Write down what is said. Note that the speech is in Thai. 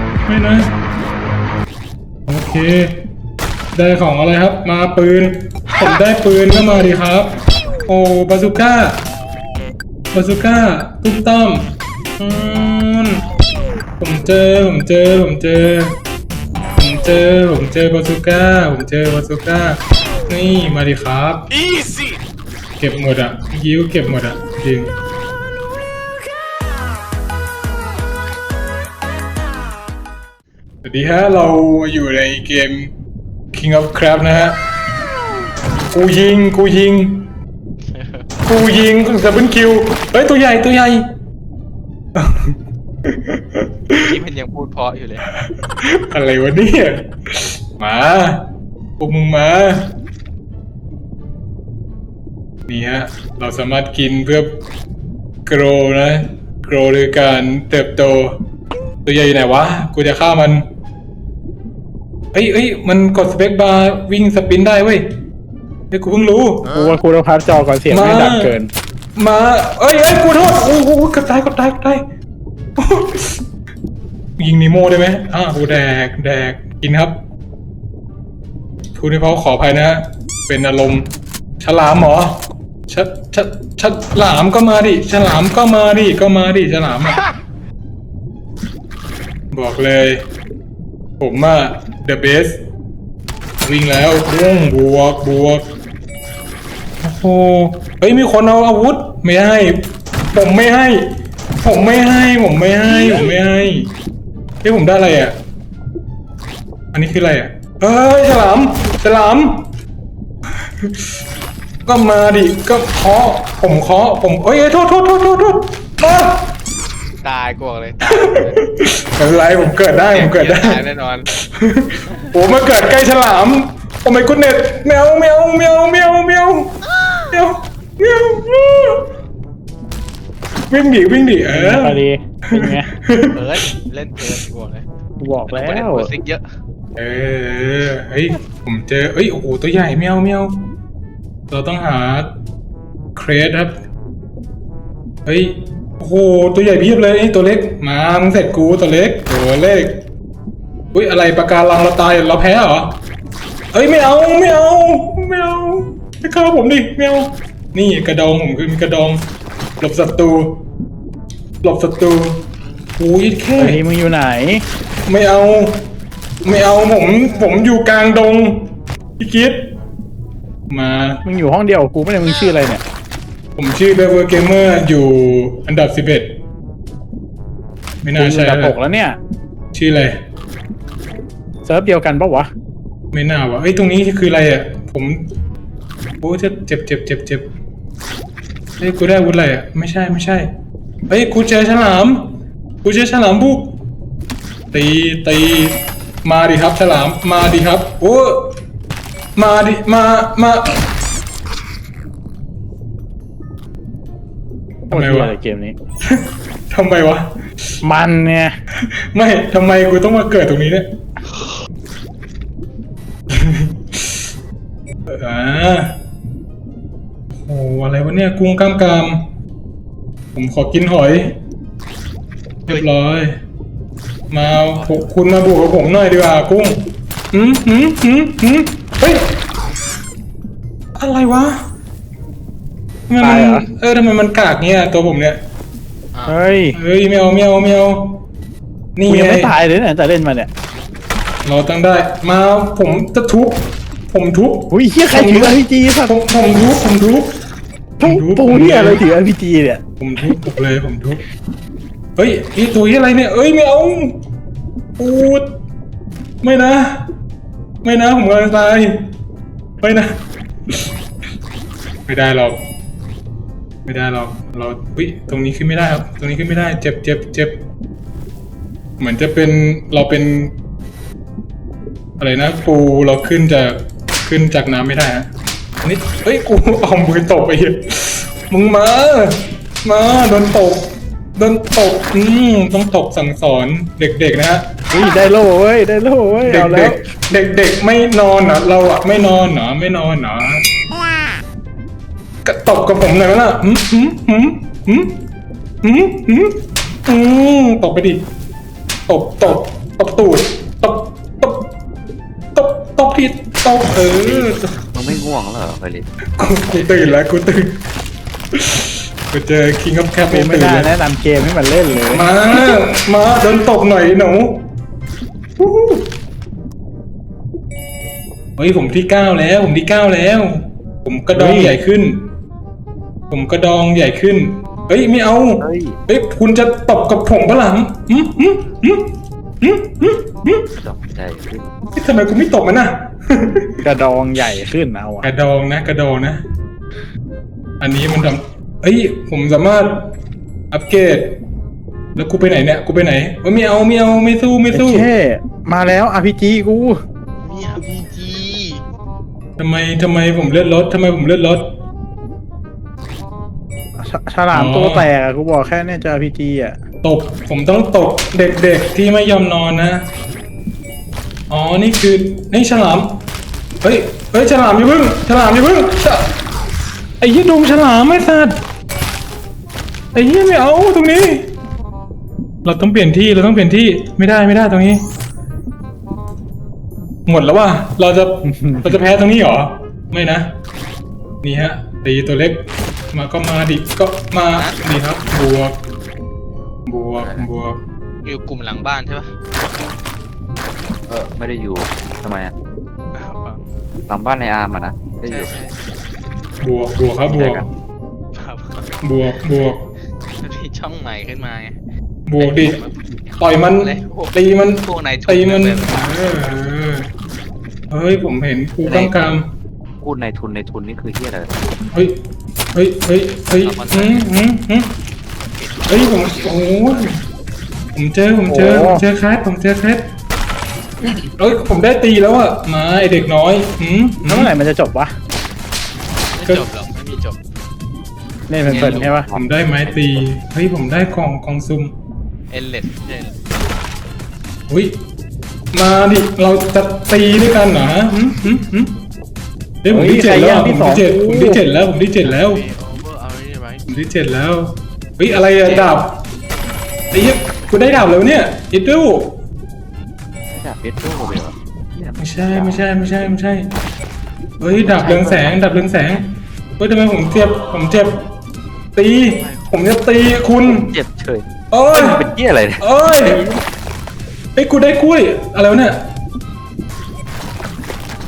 ไม่นะ โอเค ได้ของอะไรครับ มาปืน ผมได้ปืนก็มาดิครับ โอ้บาซูก้าบาซูก้าตุ้มต้อมอืมผมเจอ ผมเจอ ผมเจอ ผมเจอ ผมเจอบาซูก้า ผมเจอบาซูก้า นี่มาดิครับ Easy. เก็บหมดอะยิ้วเก็บหมดอะจริง สวัสดีฮะ เราอยู่ในเกม King of Crab นะฮะ กูยิง กูยิง กูยิงดับเบิลคิว เฮ้ย ตัวใหญ่ ตัวใหญ่ ที่มันยังพูดเพราะอยู่เลย อะไรวะเนี่ย มาพวกมึงมา นี่ฮะ เราสามารถกินเพื่อ grow นะ grow หรือการเติบโต ตัวใหญ่อยู่ไหนวะ กูจะฆ่ามัน เอ้ยเอ้ยมันกดสเปคบาร์วิ่งสปรินต์ได้เว้ยเฮ้ยกูเพิ่งรู้ กูว่ากูต้องพับจอก่อนเสียงไม่ดังเกิน มาเอ้ยเอ้ยกูโทษโอ้โหเกระตายเกระตายเกระตายยิงนิโมได้ไหมอ่ากูแดกแดกกินครับพูดให้เขาขออภัยนะฮะเป็นอารมณ์ฉลามเหรอฉฉฉลามก็มาดิฉลามก็มาดิก็มาดิฉลามอะบอกเลย ผมอะ the best วิ่งแล้วบุ้งบวกบวกโอ้โหเฮ้ยมีคนเอาอาวุธ ไม่ให้ ผมไม่ให้ ผมไม่ให้ ผมไม่ให้ ผมไม่ให้เฮ้ยผมได้อะไรอะ อันนี้คืออะไรอะเฮ้ยฉลามฉลาม ก็มาดิ ก็เคาะผมเคาะผมเอ้ยเอ้ยโทษโทษโทษโทษโทษมา ตายกวกเลยไม่เป็นไรผมเกิดได้ผมเกิดได้ ตายแน่นอนโอ้มาเกิดใกล้ฉลาม โอ้ไม่กุเน็ตแมวแมวแมวแมวแมวแมวแมววิ่งดิวิ่งดิเออพอดีเป็นไงเอิร์ดเล่นเอิร์ดกวกเลยกูบอกแล้เล่นวโปรซิกเยอะเออเฮ้ยผมเจอเอ้ยโอ้โหตัวใหญ่แมวแมวเราต้องหาเครสครับเฮ้ย โอ้โหตัวใหญ่เพียบเลยไอ้ตัวเล็กมามึงเสร็จกูตัวเล็กตัวเล็กอุ้ยอะไรปากการังเราตายเราแพ้เหรอเอ้ยไม่เอาไม่เอาไม่เอาไม่ฆ่าผมดิไม่เอานี่กระดองผมคือมีกระดอง หลบศัตรูหลบศัตรูโอ้ยแค่อันนี้มึงอยู่ไหน ไม่เอา ไม่เอาผมผมอยู่กลางดงพี่คิดมา มึงอยู่ห้องเดียวกับกูไม่ได้มึงชื่ออะไรเนี่ย ผมชื่อเบเวอร์เกมเมอร์อยู่อันดับสิบเอ็ดไม่กูน่าอยู่ใช่อันดับแล้หวกแล้วเนี่ย ชื่ออะไรเซิร์ฟเดียวกันปะวะ ไม่น่าวะเอ้ยตรงนี้คืออะไรอะ ผมโอ้จะเจ็บเจ็บเจ็บเจ็บเฮ้ยกูได้อาวุธอะไรอะไม่ใช่ไม่ใช่เฮ้ยกูเจอฉลามกูเจอฉลามบุกตีตีมาดิครับฉลามมาดิครับโอ้มาดิมามา ทำไมโคตรเหี้ยวะเลยเกมนี้ทำไมวะ มันเนี่ย ไม่ทำไมกูต้องมาเกิดตรงนี้เนี่ยอ่าโอ้โหอะไรวะเนี่ย กุ้งกล้ามกราม ผมขอกินหอย เรียบร้อย มาพวกคุณมาบวกกับผมหน่อยดีกว่า กุ้งหืมหืมหืมหืมเฮ้ย อะไรวะ ทำไมตายเหรมัอน เออทำไมมันกากเนี่ยตัวผมเนี่ยเฮ้ยเฮ้ยแมวแมวแมวนี่กูยังไงไม่ตายเลยเนี่ยแต่เล่นมาเนี่ยเราต้องได้ มาผมจะทุบผมทุบอุ้ยเฮียใครถือ RPG สัตผว์มผมทุบผมทุบทุกปูเฮียอะไรถือ RPG เนี่ยผมทุบผมเลยผมทุบเฮ้ยไอ้ตัวเหียอะไรเนี่ยเอ้ยไม่เอาปูด ไม่นะ ไม่นะผมกำลังตายไม่นะ ไม่ได้หรอก ไม่ได้หรอกเราอุ้ยตรงนี้ขึ้นไม่ได้ครับ ตรงนี้ขึ้นไม่ได้ เจ็บเจ็บเจ็บเหมือนจะเป็นเราเป็น อะไรนะปูเราขึ้นจากขึ้นจากน้ำไม่ได้ฮะอันนี้เฮ้ยกูเอามือตบไปเหี้ยมึงมามาโดนตบโดนตบอืมต้องตบสั่งสอนเด็กๆนะฮะ อุ้ยได้โล่เว้ยได้โล่เว้ยเด็เอากแล้วๆเด็กๆไม่นอนเหรอเราอะไม่นอนเหรอไม่นอนเหรอ ก็ตบกับผมหน่อยไหมล่ะหืมหืมหืมหืมหืมหืมอืมตบไปดิตบตบตบตูดตบตบตบตบผิดตบเออมึงไม่ง่วงเหรอไฟลิสกูกูตื่นแล้วกูตื่นกูเจอ King of Cap กูไม่ตื่นน่าเลยแนะนำเกมให้มันเล่นเลยมามาโดนตบหน่อยหนูวู้ฮู้เฮ้ยผมที่เก้าแล้ว ผมที่เก้าแล้ว ผมกระดองใหญ่ขึ้น ผมกระดองใหญ่ขึ้น เฮ้ยไม่เอา เฮ้ยเฮ้ยคุณจะตบกับผมปะหลังหืมหืมหืมหืมหืมหืมดอกใจขึ้นเฮ้ยทำไมคุณไม่ตบมันน่ะ กระดองใหญ่ขึ้นเอากอะระดองนะ กระดองนะ อันนี้มันทำเฮ้ยผมสามารถอัปเกรดแล้วกูไปไหนเนี่ย กูไปไหนเฮ้ยไม่เอาไม่เอาไม่สู้ไม่สู้แค่มาแล้ว RPG กูมีอาพีจีทำไมทำไมผมเลือดลดทำไมผมเลือดลด ฉฉลามอ๋อตัวแตกอะกูบอกแค่เนี่ยจะ RPG อะตบผมต้องตบเด็กๆที่ไม่ยอมนอนนะ อ๋อ นี่คือนี่ฉลาม เฮ้ย เฮ้ยฉลามอย่าพึ่งฉลามอย่าพึ่งฉะไอ้ยี่ดงฉลามไม่สัตว์ไอ้ยี่ไม่เอาตรงนี้ เราต้องเปลี่ยนที่เราต้องเปลี่ยนที่ไม่ได้ไม่ได้ตรงนี้ หมดแล้วว่ะเราจะ เราจะแพ้ตรงนี้เหรอ ไม่นะ นี่ฮะตีตัวเล็ก มาก็มาดิก็มาดีครับ บวก บวก บวก อยู่กลุ่มหลังบ้านใช่ปะเออไม่ได้อยู่ทำไมอะอ้าวเปล่าหลังบ้านในอาร์มอะนะได้อใช่ยู่ใช่บวก บวกครับบวกเปล่าเปล่าบวก บวกมันมีช่องใหม่ขึ้นมาไงบวกดิต่อยมันเลยพวกตีมันพวกนายทุนตีมันเลยเออเฮ้ยผมเห็นครูต้องการพูดในทุนในทุนนี่คือที่อะไรเฮ้ย เฮ้ยเฮ้ยเฮ้ยหืมหืมหืมเฮ้ยผมโอ้โหผมเจอผมเจอผมเจอแคทผมเจอแคทเฮ้ยผมได้ตีแล้วอะมาไอเด็กน้อยหืมหืแล้วมเมื่อไหร่มันจะจบวะไม่จบหรอกไม่มีจบเล่นเพลินๆใช่ปะผมได้ไม้ตีเฮ้ยผมได้กล่องกล่องซุ่มเอลเลตใช่อุ้ยมาดิเราจะตีด้วยกันเหรอฮะหืมหืมหืม เฮ้ยผมที่เจ็ดแล้วอะผมที่เจ็ดผมที่เจ็ดแล้วผมที่เจ็ดแล้วมีโอเวอร์เอาไว้ไว้ผมที่เจ็ดแล้วเฮ้ยอะไรอะดาบไอ้เหี้ยกูได้ดาบแล้วเนี่ยอิดดูไม่ดาบเพชรโต้เลยเหรอเนี่ยไม่ใช่ไม่ใช่ไม่ใช่ไม่ใช่เฮ้ยดาบเรืองแสงดาบเรืองแสงเฮ้ยทำไมผมเจ็บผมเจ็บตี ผมจะตีคุณเจ็บเฉยเอ้ยเป็นเหี้ยอะไรเนี่ยเอ้ยไอ้ยกูได้กล้วยอะไรวะเนี่ย